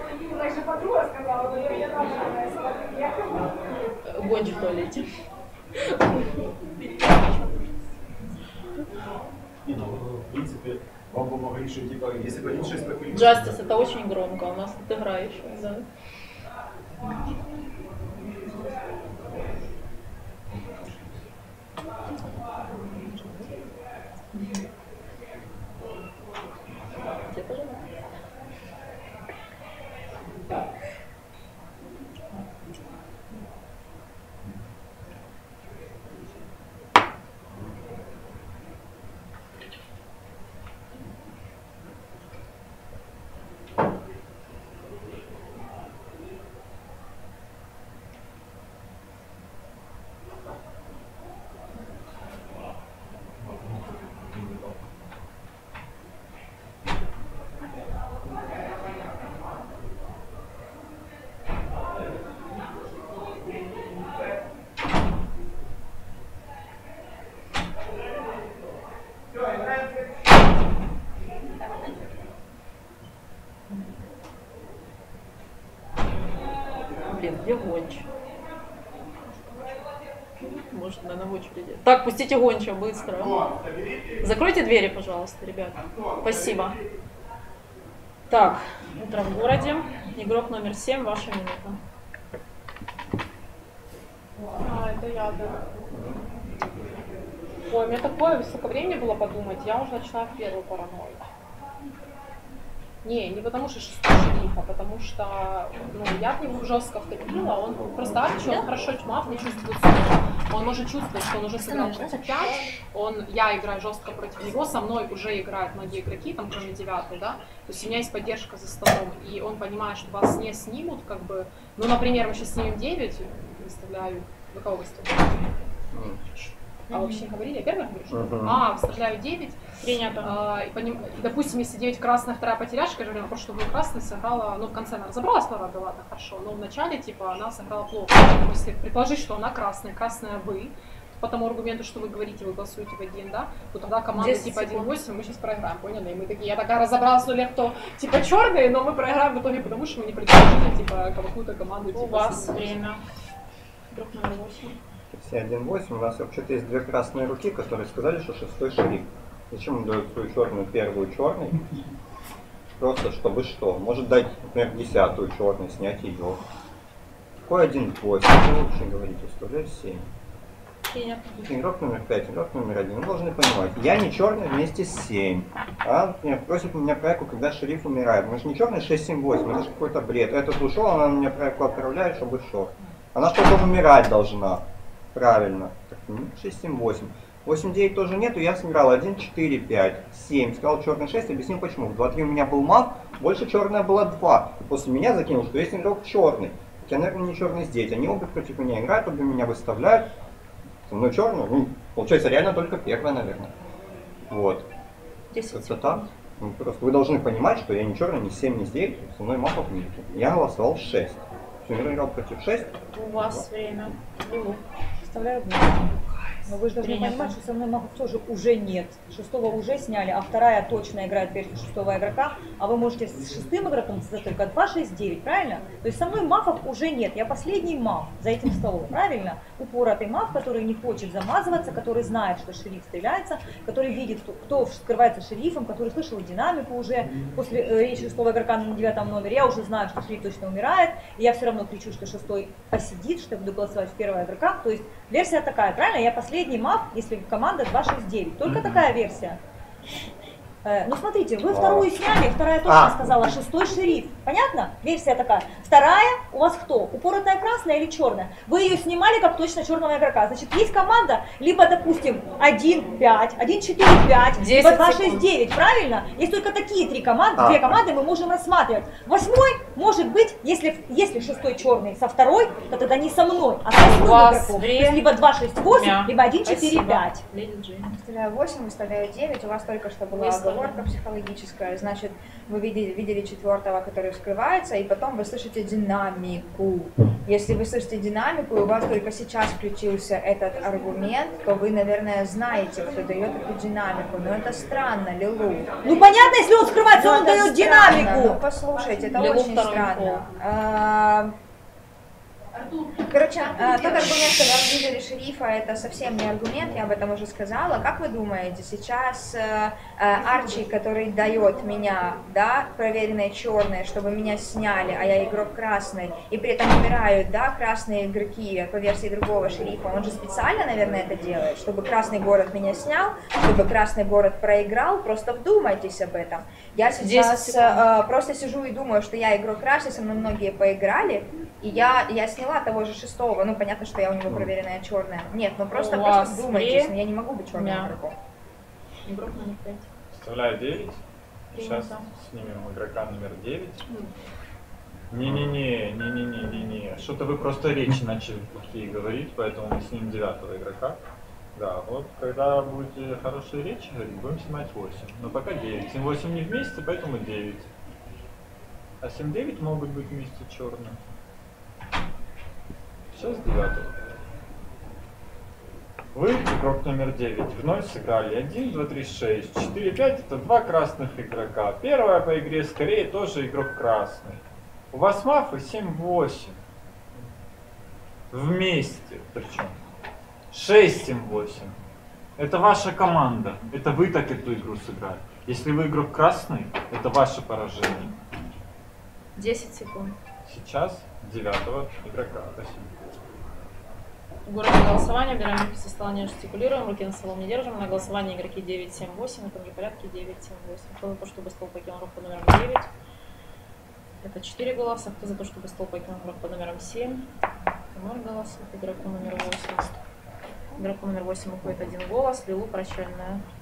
Так же подруга сказала, но я там Гончик в туалете. В принципе, вам бы могли, что типа, если бы 1.6 попили... Джастис, это очень громко, у нас тут игра еще, да. Тебе тоже надо? Блин, где гонч? Может, наверное, в очереди. Так, пустите гонча быстро. Закройте двери, пожалуйста, ребят. Спасибо. Так, утро в городе. Игрок номер 7, ваша минута. А, это я, да. Ой, у меня такое столько времени было подумать, я уже начала в первую паранойю. Не, не потому что шестой шериф, а потому что ну, я в него жестко втопила, он просто Арчи, он хорошо тьмав, не чувствует себя. Он может чувствовать, что он уже сыграл против 5, он, я играю жестко против него, со мной уже играют многие игроки, там кроме девятой, да, то есть у меня есть поддержка за столом, и он понимает, что вас не снимут, как бы, ну, например, мы сейчас снимем 9, выставляю, вы кого выставляете? А вообще не говорили, я первая говорю. А, выставляю 9. Принято. А, и поним- и, допустим, если 9 красная, вторая потеряшка, я говорю, потому что вы красная сыграла, ну, в конце она разобралась, ладно, да ладно, хорошо, но в начале, типа, она сыграла плохо. Если предположить, что она красная, красная вы, по тому аргументу, что вы говорите, вы голосуете в один, да, то тогда команда 10 типа секунд. 1-8, мы сейчас проиграем, поняли? И мы такие, я такая разобралась, ну, кто типа черные, но мы проиграем в итоге, потому что мы не предложили, типа, какую-то команду, типа, У вас время. Игрок номер 8. Все 1-8. У нас вообще-то есть две красные руки, которые сказали, что шестой шериф. Зачем он дает свою черную первую черный? Просто чтобы что? Может дать, например, десятую черный, снять ее. Какой 1-8? Что вы вообще говорите? Оставляю 7. Принято. Игрок номер 5, игрок номер 1. Вы должны понимать, я не черный вместе с 7. А, например, просит меня проекку, когда шериф умирает. Мы же не черный 6, 7, 8, это же какой-то бред. Этот ушел, она мне проекку отправляет, чтобы шел. Она что-то умирать должна. Правильно. Так, ну, 6, 7, 8. 8, 9 тоже нету, я сыграл 1, 4, 5, 7. Сказал черный 6, объяснил почему. В 2, 3 у меня был маг, больше черная была 2. После меня закинул, что есть игрок черный. Я, наверное, не черный здесь. Они оба против меня играют, оба меня выставляют. Со мной черную, ну, получается реально только первая, наверное. Вот. Как-то так. Ну, просто вы должны понимать, что я не черный, ни 7, ни 9, со мной мапов нет. Я голосовал 6. Все, играл против 6. У вас время. Лилу. Вставляю Но вы же должны Принято. понимать, что со мной магов тоже уже нет. Шестого уже сняли, а вторая точно играет версию шестого игрока, а вы можете с шестым игроком создать только 2, 6, 9, правильно? То есть со мной мафов уже нет. Я последний маф за этим столом, правильно? Упоротый маф, который не хочет замазываться, который знает, что шериф стреляется, который видит, кто, кто скрывается шерифом, который слышал динамику уже после э, речи шестого игрока на девятом номере. Я уже знаю, что шериф точно умирает, и я все равно кричу, что шестой посидит, что я буду голосовать в первого игрока. То есть версия такая, правильно? Я последний маф, если команда 269. Только такая версия. Э, ну смотрите, вы вторую сняли, вторая точно А. сказала, шестой шериф. Понятно? Версия такая. Вторая у вас кто? Упоротая красная или черная? Вы ее снимали как точно черного игрока. Значит, есть команда, либо, допустим, 1-5, 1-4-5, либо 2-6-9, правильно? Есть только такие три команды, А. две команды мы можем рассматривать. Восьмой может быть, если, если шестой черный со второй, то тогда не со мной, а с восьмым У вас игроком. То есть либо 2-6-8, Дня. либо 1-4-5. Спасибо. Леди Джейн. Выставляю 8, выставляю 9. У вас только что была Выставлю. Оговорка психологическая. Значит, вы видели, видели четвертого, который вскрывается, и потом вы слышите динамику. Если вы слышите динамику, и у вас только сейчас включился этот аргумент, то вы, наверное, знаете, кто дает эту динамику. Но это странно, Лилу. Ну понятно, если он скрывается, Ну, он дает странно. динамику. Ну, послушайте, это Лилу очень странно. А, Короче, а, тот аргумент, когда вы видели шерифа, это совсем не аргумент, я об этом уже сказала. Как вы думаете, сейчас э, э, Арчи, который дает меня, да, проверенное черное, чтобы меня сняли, а я игрок красный, и при этом умирают, да, красные игроки по версии другого шерифа, он же специально, наверное, это делает, чтобы красный город меня снял, чтобы красный город проиграл, просто вдумайтесь об этом. Я 10 сейчас э, просто сижу и думаю, что я игрок красный, со мной многие поиграли, и я, я сняла того же шестого, ну понятно, что я у него проверенная черная. Нет, ну просто, У просто ну, я не могу быть черным Дня. игроком. Игрок номер пять. Вставляю 9. Сейчас снимем игрока номер 9. Не-не-не, не-не-не-не-не. Что-то вы просто речи начали плохие говорить, поэтому мы снимем девятого игрока. Да, вот когда будете хорошие речи говорить, будем снимать 8. Но пока 9. 7-8 не вместе, поэтому 9. А 7-9 могут быть вместе черные. Сейчас девятого. Вы, игрок номер 9, вновь сыграли 1, 2, 3, 6, 4, 5, это два красных игрока. Первая по игре скорее тоже игрок красный. У вас мафы 7, 8. Вместе причем. 6, 7, 8. Это ваша команда. Это вы так эту игру сыграли. Если вы игрок красный, это ваше поражение. 10 секунд. Сейчас девятого игрока. Спасибо. В городе голосования убираем руки со стола, не жестикулируем, руки на столом не держим. На голосование игроки 9, 7, 8, в том же порядке 9, 7, 8. Кто за то, чтобы стол покинул игрок под номером 9? Это 4 голоса. Кто за то, чтобы стол покинул игрок под номером 7? 0 голосов. Игроку номер 8. Игроку номер 8 уходит один голос. Лилу прощальная.